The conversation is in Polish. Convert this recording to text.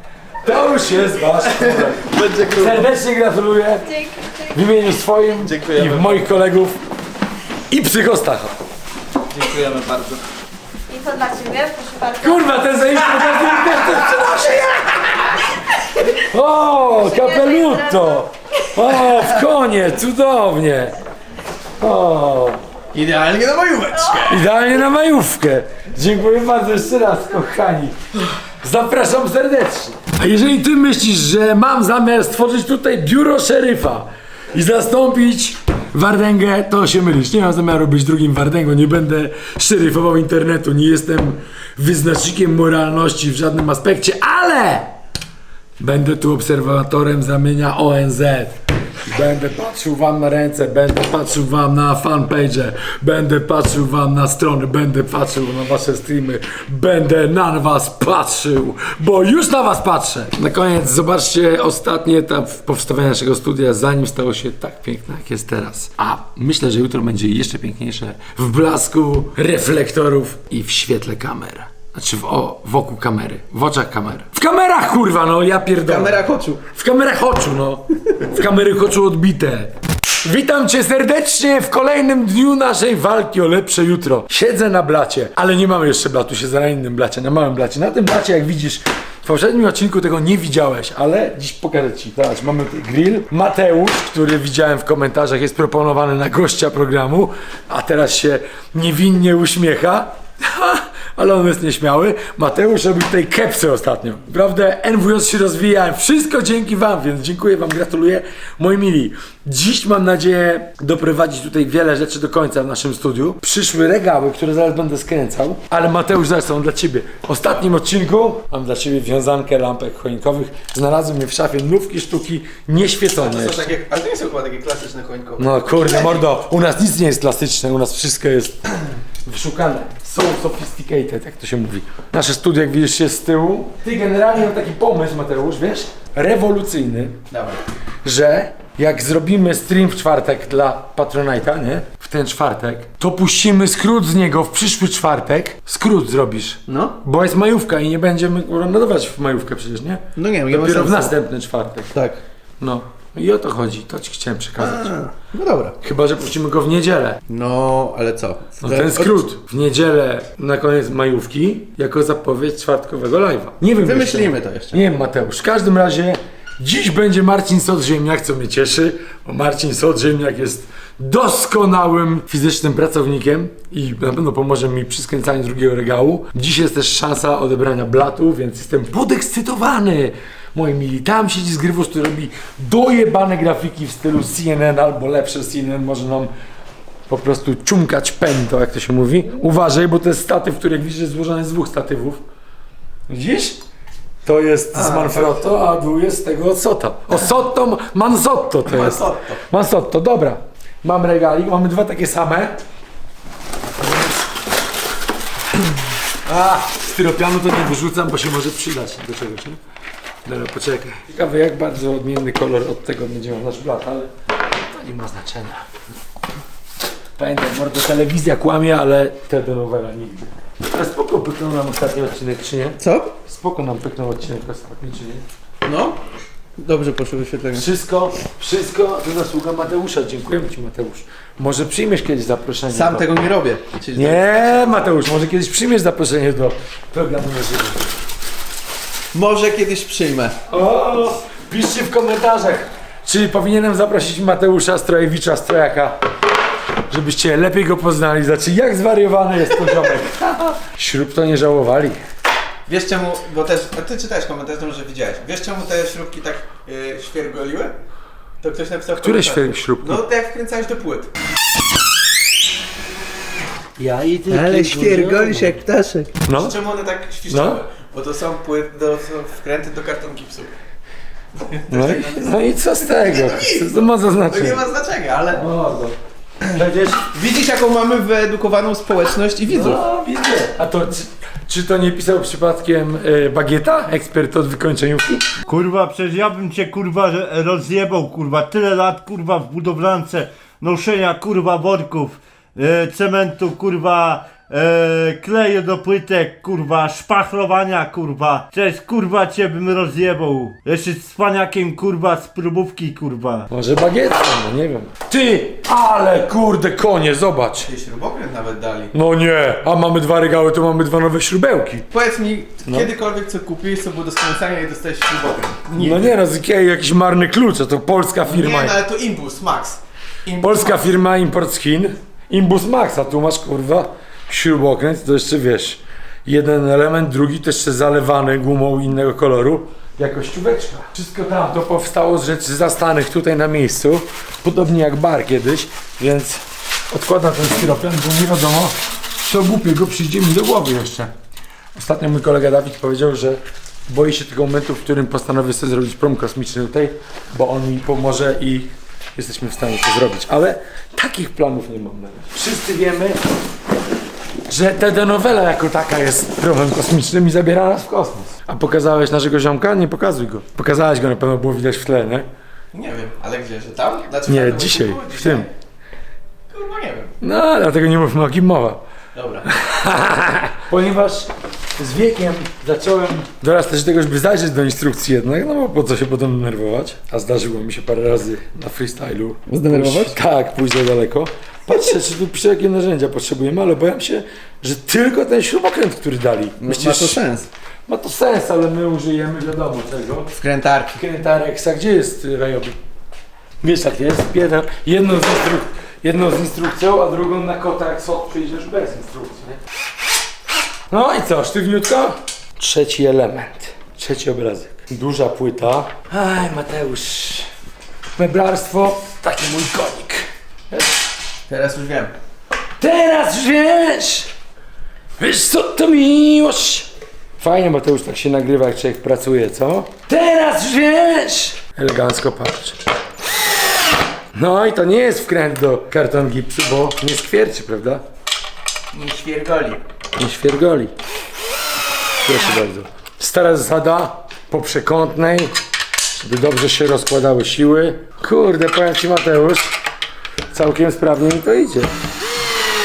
to już jest wasz problem. Będzie grubo. Serdecznie gratuluję Dzięki, w imieniu swoim Dziękujemy. i w moich kolegów i psychostacha. Dziękujemy bardzo. I to dla Ciebie, proszę bardzo. Kurwa, ten zajęcie pokazuje też przynosi. O, kapelutto! O, w konie, cudownie! O, Idealnie na majóweczkę. idealnie na majówkę. Dziękuję bardzo jeszcze raz, kochani. Zapraszam serdecznie. A jeżeli ty myślisz, że mam zamiar stworzyć tutaj biuro szeryfa i zastąpić Wardęgę, to się mylisz. Nie mam zamiaru być drugim Wardęgą, nie będę szeryfował internetu, nie jestem wyznacznikiem moralności w żadnym aspekcie, ale będę tu obserwatorem z ramienia ONZ. Będę patrzył wam na ręce, będę patrzył wam na fanpage, będę patrzył wam na strony, będę patrzył na wasze streamy, będę na was patrzył, bo już na was patrzę. Na koniec zobaczcie ostatni etap powstawania naszego studia, zanim stało się tak piękne, jak jest teraz. A myślę, że jutro będzie jeszcze piękniejsze w blasku reflektorów i w świetle kamer. Znaczy w, o, wokół kamery, w oczach kamery. W kamerach kurwa no, ja pierdolę. Kamera koczu. W kamerach oczu, no. W kamery oczu odbite. Witam cię serdecznie w kolejnym dniu naszej walki o lepsze jutro. Siedzę na blacie, ale nie mamy jeszcze blatu, siedzę na innym blacie, na małym blacie. Na tym blacie, jak widzisz, w poprzednim odcinku tego nie widziałeś, ale dziś pokażę ci. Zobacz, mamy tutaj grill. Mateusz, który widziałem w komentarzach, jest proponowany na gościa programu, a teraz się niewinnie uśmiecha. Ale on jest nieśmiały. Mateusz robił tutaj kepsy ostatnio. Naprawdę NWJ się rozwija. Wszystko dzięki wam, więc dziękuję wam, gratuluję. Moi mili, dziś mam nadzieję doprowadzić tutaj wiele rzeczy do końca w naszym studiu. Przyszły regały, które zaraz będę skręcał, ale Mateusz zaraz są dla ciebie. W ostatnim odcinku mam dla ciebie wiązankę lampek choinkowych. Znalazłem je w szafie nówki sztuki nieświecone To są jeszcze. takie, ale to nie są chyba takie klasyczne choinkowe. No kurde mordo, u nas nic nie jest klasyczne, u nas wszystko jest wyszukane. So sophisticated, jak to się mówi. Nasze studio, jak widzisz, jest z tyłu. Ty generalnie mam taki pomysł, Mateusz, wiesz, rewolucyjny, Dawaj. że jak zrobimy stream w czwartek dla Patronite'a, nie? W ten czwartek, to puścimy skrót z niego w przyszły czwartek. Skrót zrobisz. No. Bo jest majówka i nie będziemy kurwa, nadawać w majówkę przecież, nie? No nie wiem, nie ma Dopiero w sensu. następny czwartek. Tak. No. I o to chodzi, to ci chciałem przekazać. No dobra. Chyba, że puścimy go w niedzielę. No, ale co? No ten skrót. W niedzielę na koniec majówki jako zapowiedź czwartkowego live'a. Nie wiem Wymyślimy jeszcze. to jeszcze. Nie wiem Mateusz. W każdym razie dziś będzie Marcin Sodziemniak, co mnie cieszy, bo Marcin Sodziemniak jest doskonałym fizycznym pracownikiem i na pewno pomoże mi przy skręcaniu drugiego regału. Dziś jest też szansa odebrania blatu, więc jestem podekscytowany. Moi mili, tam siedzi zgrywusz, który robi dojebane grafiki w stylu CNN albo lepsze CNN może nam po prostu ciumkać pęto, jak to się mówi. Uważaj, bo to jest statyw, który jak widzisz jest złożony z dwóch statywów. Widzisz? To jest z Manfrotto, a dół jest z tego od Sota. O Sotto, Mansotto to jest. Mansotto. Mansotto, dobra. Mam regalik, mamy dwa takie same. A, styropianu to nie wyrzucam, bo się może przydać do czegoś, nie? Dobra, poczekaj. Ciekawe jak bardzo odmienny kolor od tego będzie miał nasz blat, ale to nie ma znaczenia. Pamiętaj, mordo, telewizja kłamie, ale telenowela nigdy. Ale spoko pyknął nam ostatni odcinek, czy nie? Co? Spoko nam pyknął odcinek ostatni, czy nie? No. Dobrze poszło wyświetlenie. Wszystko, wszystko to zasługa Mateusza. Dziękujemy Ci Mateusz. Może przyjmiesz kiedyś zaproszenie Sam do... tego nie robię. Czyli Nie, Mateusz, może kiedyś przyjmiesz zaproszenie do programu na żywo. Może kiedyś przyjmę. O, piszcie w komentarzach, czy powinienem zaprosić Mateusza Strojewicza Strojaka, żebyście lepiej go poznali, znaczy jak zwariowany jest poziomek. Śrub to nie żałowali. Wiesz czemu, bo też, a ty czytałeś komentarz, to może widziałeś. Wiesz czemu te śrubki tak yy, świergoliły? To ktoś napisał w Które komentarzu. świe- śrubki? No jak wkręcałeś do płyt. Ja i ty. Ale świergolisz jak ptaszek. No, Czemu one tak świszczały? No. Bo to są płyt, do, są wkręty do karton gipsu. no, i, no i co z tego? Co to ma za To nie ma znaczenia, ale Mordo. Przecież widzisz jaką mamy wyedukowaną społeczność i widzów. No, widzę. A to, czy, czy to nie pisał przypadkiem y, Bagieta, ekspert od wykończeniówki? Kurwa, przecież ja bym cię kurwa rozjebał, kurwa, tyle lat kurwa w budowlance, noszenia kurwa worków, e, cementu, kurwa, e, kleju do płytek, kurwa, szpachlowania, kurwa. Przecież kurwa cię bym rozjebał. Jeszcze z paniakiem, kurwa, z próbówki, kurwa. Może Bagieta, no nie wiem. Ty, ale kurde konie, zobacz. Ty śrubokręt nawet dali. No nie, a mamy dwa regały, to mamy dwa nowe śrubełki. Powiedz mi, No. kiedykolwiek co kupiłeś, co było do skręcania i dostałeś śrubokręt? No nie no, z Ikei jakiś marny klucz, a to polska Nie, firma. no ale to Imbus, Max. Imbus Polska Max. firma import z Chin. Imbus Max, a tu masz kurwa śrubokręt, to jeszcze wiesz, jeden element, drugi to jeszcze zalewany gumą innego koloru. Jako ściubeczka. Wszystko tam to powstało z rzeczy zastanych tutaj na miejscu, podobnie jak bar kiedyś, więc odkładam ten styropian, bo nie wiadomo co głupiego przyjdzie mi do głowy jeszcze. Ostatnio mój kolega Dawid powiedział, że boi się tego momentu, w którym postanowię sobie zrobić prom kosmiczny tutaj, bo on mi pomoże i jesteśmy w stanie to zrobić. Ale takich planów nie mam na razie. Wszyscy wiemy, że telenowela jako taka jest promem kosmicznym i zabiera nas w kosmos. A pokazałeś naszego ziomka? Nie pokazuj go. Pokazałeś go, na pewno było widać w tle, nie? Nie wiem, ale gdzie, że tam? Znaczy, Nie, tam dzisiaj, było? w tym. Kurwa nie wiem. No, dlatego nie mówmy o kim mowa. Dobra. Ponieważ z wiekiem zacząłem dorastać do tego, żeby zajrzeć do instrukcji jednak, no bo po co się potem denerwować. A zdarzyło mi się parę razy na freestylu. Zdenerwować? Pójść- Tak, pójść za daleko. Patrzę, czy tu pisze, jakie narzędzia potrzebujemy, ale obawiam się, że tylko ten śrubokręt, który dali. Ma to sens. Ma to sens, ale my użyjemy wiadomo czego. Wkrętarki. Krętareksa, gdzie jest y, Rajobi? Wiesz jak jest? Jedno, jedną, z instruk- jedną z instrukcją, a drugą na kota jak sok przyjdziesz bez instrukcji. Nie? No i co, sztywniutko? Trzeci element, trzeci obrazek. Duża płyta. Aj Mateusz, meblarstwo, taki mój konik. Teraz już wiem. Teraz już wiesz! Wiesz co to miłość? Fajnie Mateusz tak się nagrywa jak człowiek pracuje, co? Teraz już wiesz! Elegancko patrz. No i to nie jest wkręt do karton gipsu, bo nie skwierczy, prawda? Nie świergoli. Nie świergoli. Proszę bardzo. Stara zasada po przekątnej, żeby dobrze się rozkładały siły. Kurde, powiem Ci Mateusz, całkiem sprawnie mi to idzie.